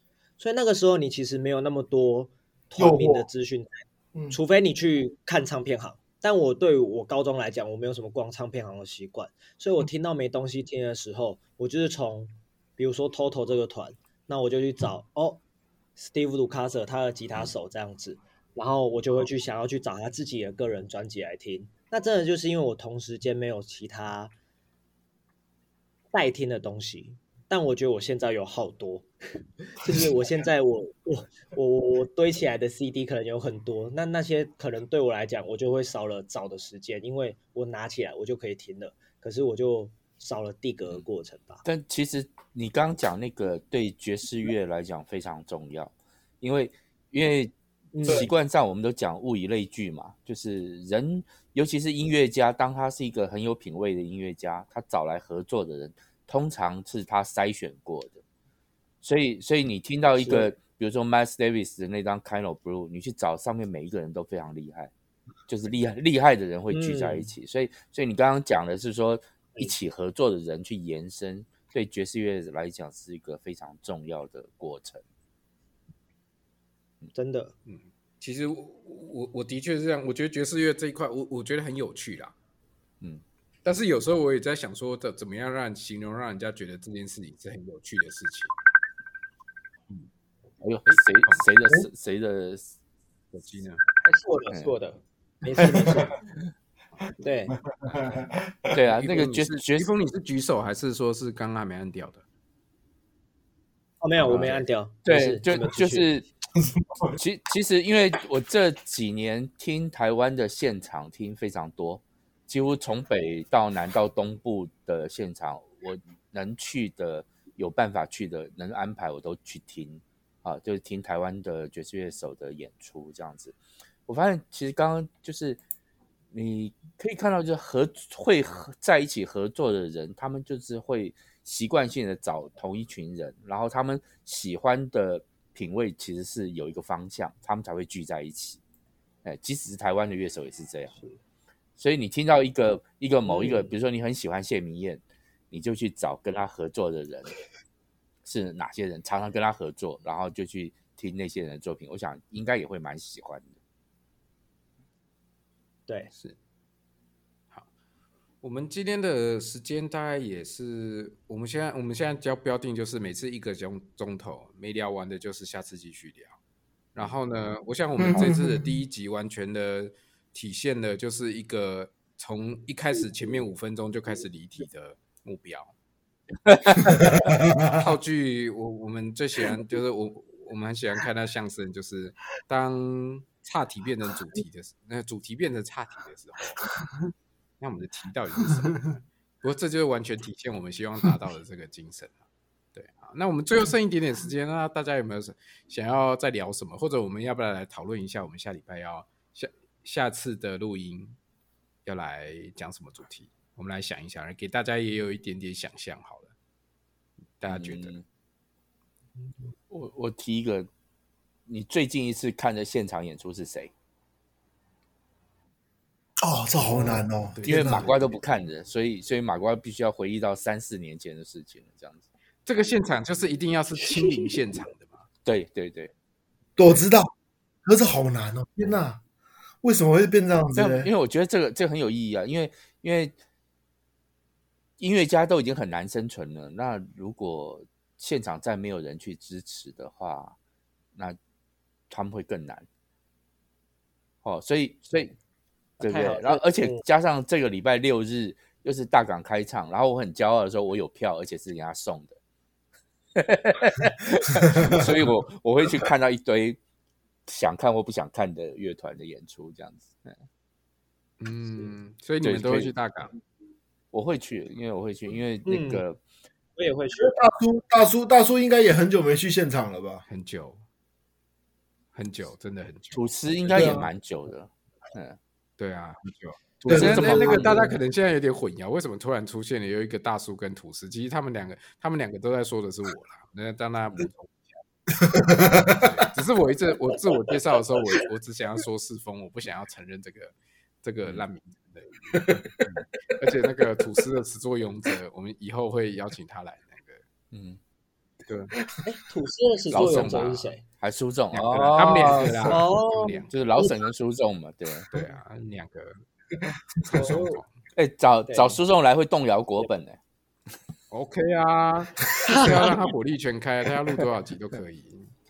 所以那个时候你其实没有那么多。透明的资讯，嗯，除非你去看唱片行。但我对我高中来讲，我没有什么逛唱片行的习惯，所以我听到没东西听的时候，我就是从，比如说 TOTO 这个团，那我就去找哦，Steve Lukather 他的吉他手这样子，然后我就会去想要去找他自己的个人专辑来听。那真的就是因为我同时间没有其他待听的东西，但我觉得我现在有好多，就是我现在我我我我堆起来的 CD 可能有很多，那那些可能对我来讲，我就会少了找的时间，因为我拿起来我就可以听了，可是我就少了地格的过程吧。但其实你刚刚讲那个对爵士乐来讲非常重要，因为因为习惯上我们都讲物以类聚嘛，就是人尤其是音乐家，当他是一个很有品味的音乐家，他找来合作的人。通常是他筛选过的，所以所以你听到一个，比如说 Miles Davis 的那张 Kind of Blue，你去找上面每一个人都非常厉害，就是厉害厉害的人会聚在一起。嗯、所以所以你刚刚讲的是说一起合作的人去延伸，对爵士乐来讲是一个非常重要的过程。真的，嗯，其实我我我的确是这样，我觉得爵士乐这一块，我我觉得很有趣啦，嗯。但是有时候我也在想说，怎怎么样让形容让人家觉得这件事情是很有趣的事情。嗯，哎呦，谁谁的谁的手机呢？是我的，是我的，没事没事。对 对啊，那个爵士爵士风，你是举手还是说是刚刚还没按掉的？哦，没有，我没按掉。对，就就是，其其实因为我这几年听台湾的现场听非常多。几乎从北到南到东部的现场，我能去的、有办法去的、能安排我都去听，啊，就是听台湾的爵士乐手的演出这样子。我发现其实刚刚就是你可以看到，就是合会合在一起合作的人，他们就是会习惯性的找同一群人，然后他们喜欢的品味其实是有一个方向，他们才会聚在一起。哎，即使是台湾的乐手也是这样。所以你听到一个一个某一个，比如说你很喜欢谢明燕，你就去找跟他合作的人是哪些人，常常跟他合作，然后就去听那些人的作品。我想应该也会蛮喜欢的。对，是。好，我们今天的时间大概也是，我们现在我们现在交标定就是每次一个钟钟头，没聊完的就是下次继续聊。然后呢，我想我们这次的第一集完全的。体现的就是一个从一开始前面五分钟就开始离题的目标。套句我我们最喜欢就是我我们很喜欢看那相声，就是当差题变成主题的时，那主题变成差题的时候，那我们的题到底是什么？不过这就是完全体现我们希望达到的这个精神。对啊，那我们最后剩一点点时间，那大家有没有想要再聊什么？或者我们要不要来讨论一下？我们下礼拜要下。下次的录音要来讲什么主题？我们来想一想，给大家也有一点点想象。好了，大家觉得？嗯、我我提一个，你最近一次看的现场演出是谁？哦，这好难哦，因为马瓜都不看的，所以所以马瓜必须要回忆到三四年前的事情了。这样子，这个现场就是一定要是亲临现场的嘛？对对对，我知道，可是好难哦，天哪！为什么会变这样子？因为我觉得这个这个很有意义啊，因为因为音乐家都已经很难生存了，那如果现场再没有人去支持的话，那他们会更难。哦，所以所以对不对？然后而且加上这个礼拜六日又是大港开唱，然后我很骄傲的说，我有票，而且是人家送的，所以我我会去看到一堆。想看或不想看的乐团的演出，这样子。嗯，所以你们都会去大港？我会去，因为我会去，因为那个、嗯、我也会去。大叔，大叔，大叔应该也很久没去现场了吧？很久，很久，真的很久。吐司应该也蛮久的。嗯，对啊，很久。吐司那那个大家可能现在有点混淆，为什么突然出现了有一个大叔跟吐司？其实他们两个，他们两个都在说的是我啦。那当大家补充。只是我一直我自我介绍的时候，我我只想要说世风，我不想要承认这个这个烂名字、嗯。而且那个吐司的始作俑者，我们以后会邀请他来。那个，嗯，对。哎，土司的始作俑者是谁？还苏仲哦，他们两个啦，哦，就是老沈跟苏仲嘛，对 对啊，两个。哎、欸，找找苏仲来会动摇国本的。OK 啊，不要让他火力全开，他要录多少集都可以。